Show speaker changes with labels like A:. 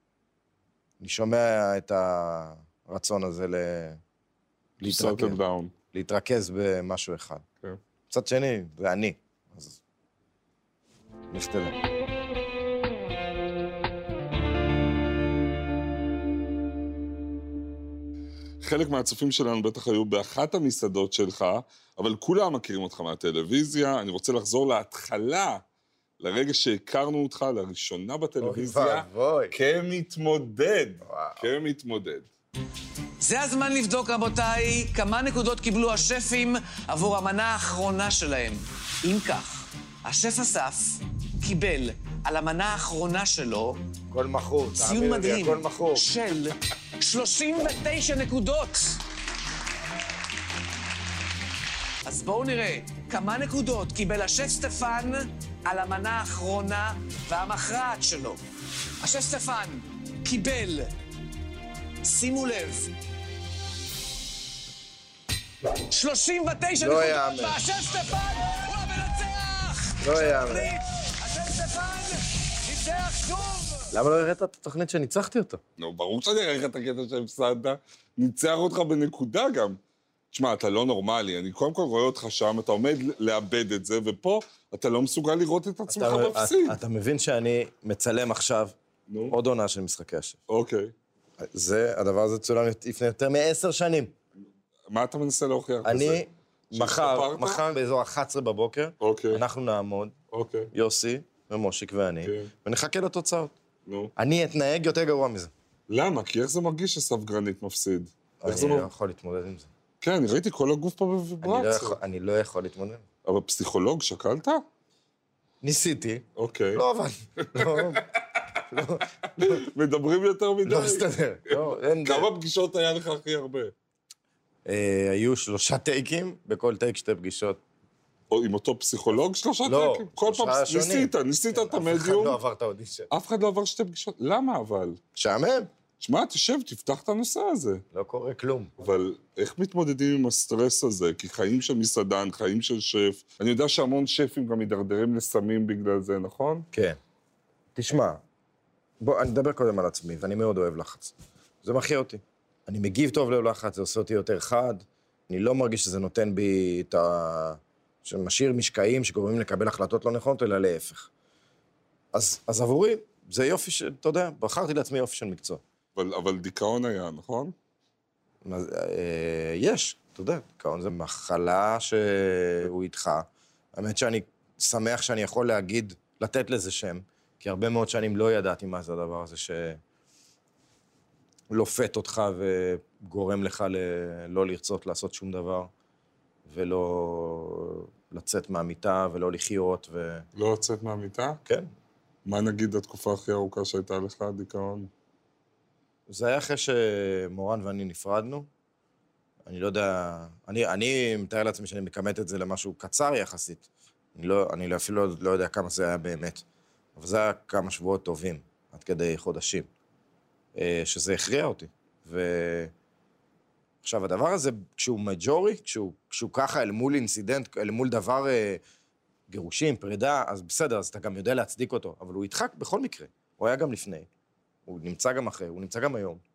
A: אני שומע את הרצון הזה ל... להתרכז,
B: Settle down.
A: להתרכז במשהו אחד.
B: כן.
A: מצד שני, זה אני, אז... לך תדע.
B: חלק מהצופים שלנו בטח היו באחת המסעדות שלך, אבל כולם מכירים אותך מהטלוויזיה. אני רוצה לחזור להתחלה, לרגע שהכרנו אותך לראשונה בטלוויזיה,
A: ואבוי.
B: כמתמודד.
A: וואו.
B: כמתמודד.
C: זה הזמן לבדוק, רבותיי, כמה נקודות קיבלו השפים עבור המנה האחרונה שלהם. אם כך, השף אסף קיבל על המנה האחרונה שלו
A: כל מכור,
C: ציון מדהים של 39 נקודות. אז בואו נראה כמה נקודות קיבל השף סטפן על המנה האחרונה והמכרעת שלו. השף סטפן קיבל, שימו לב, 39
A: לא
C: נקודות,
A: יאמן.
C: והשף סטפן הוא המנצח!
A: לא
C: של
A: יאמן.
C: התוכנית. השף סטפן ניצח שוב!
A: למה לא הראית את התוכנית שניצחתי אותה?
B: נו, ברור שאני אראה לך את הקטע שהפסדת. ניצח אותך בנקודה גם. תשמע, אתה לא נורמלי, אני קודם כל רואה אותך שם, אתה עומד לאבד את זה, ופה אתה לא מסוגל לראות את עצמך מפסיד.
A: אתה מבין שאני מצלם עכשיו
B: נו.
A: עוד עונה של משחקי השף.
B: אוקיי.
A: זה, הדבר הזה צולם לפני יותר מעשר שנים.
B: מה אתה מנסה להוכיח בזה?
A: אני, מחר,
B: שהשתפרת?
A: מחר באזור 11 בבוקר,
B: אוקיי.
A: אנחנו נעמוד,
B: אוקיי,
A: יוסי ומושיק ואני,
B: כן.
A: ונחכה לתוצאות.
B: נו.
A: אני אתנהג יותר גרוע מזה.
B: למה? כי איך זה מרגיש שסף גרנית מפסיד? איך זה
A: אני לא
B: מרגיש?
A: יכול להתמודד עם זה.
B: כן, אני ראיתי כל הגוף פה
A: אני לא
B: בוויברציה.
A: יכול- אני לא יכול להתמודד.
B: אבל פסיכולוג, שקלת?
A: ניסיתי,
B: אוקיי.
A: לא עבד. לא,
B: מדברים יותר מדי.
A: לא הסתדר. לא, אין-
B: כמה פגישות היה לך הכי הרבה?
A: אה, היו שלושה טייקים, בכל טייק שתי פגישות.
B: או עם אותו פסיכולוג שלושה
A: לא,
B: טייקים? כל פעם
A: שלושה שונים.
B: ניסית, ניסית את
A: אף אחד
B: המדיום.
A: לא עבר את האודישן.
B: אף אחד לא עבר שתי פגישות. למה אבל?
A: משעמם,
B: שמע, תשב, תפתח את הנושא הזה.
A: לא קורה כלום.
B: אבל איך מתמודדים עם הסטרס הזה? כי חיים של מסעדן, חיים של שף. אני יודע שהמון שפים גם מידרדרים לסמים בגלל זה, נכון?
A: כן. תשמע, בוא, אני אדבר קודם על עצמי, ואני מאוד אוהב לחץ. זה מכריע אותי. אני מגיב טוב ללחץ, זה עושה אותי יותר חד, אני לא מרגיש שזה נותן בי את ה... שמשאיר משקעים שגורמים לקבל החלטות לא נכונות, אלא להפך. אז, אז עבורי, זה יופי של, אתה יודע, בחרתי לעצמי יופי של מקצוע.
B: אבל, אבל דיכאון היה, נכון?
A: מה זה, אה, יש, אתה יודע, דיכאון זה מחלה שהוא איתך. האמת שאני שמח שאני יכול להגיד, לתת לזה שם, כי הרבה מאוד שנים לא ידעתי מה זה הדבר הזה שלופת אותך וגורם לך ל... לא לרצות לעשות שום דבר, ולא לצאת מהמיטה ולא לחיות, ו...
B: לא לצאת מהמיטה?
A: כן,
B: מה נגיד התקופה הכי ארוכה שהייתה לך, דיכאון?
A: זה היה אחרי שמורן ואני נפרדנו. אני לא יודע... אני, אני מתאר לעצמי שאני מכמת את זה למשהו קצר יחסית. אני, לא, אני אפילו לא יודע כמה זה היה באמת. אבל זה היה כמה שבועות טובים, עד כדי חודשים. אה, שזה הכריע אותי. ו... עכשיו, הדבר הזה, כשהוא מג'ורי, כשהוא, כשהוא ככה אל מול אינסידנט, אל מול דבר... אה, גירושים, פרידה, אז בסדר, אז אתה גם יודע להצדיק אותו. אבל הוא איתך בכל מקרה. הוא היה גם לפני. הוא נמצא גם אחרי, הוא נמצא גם היום.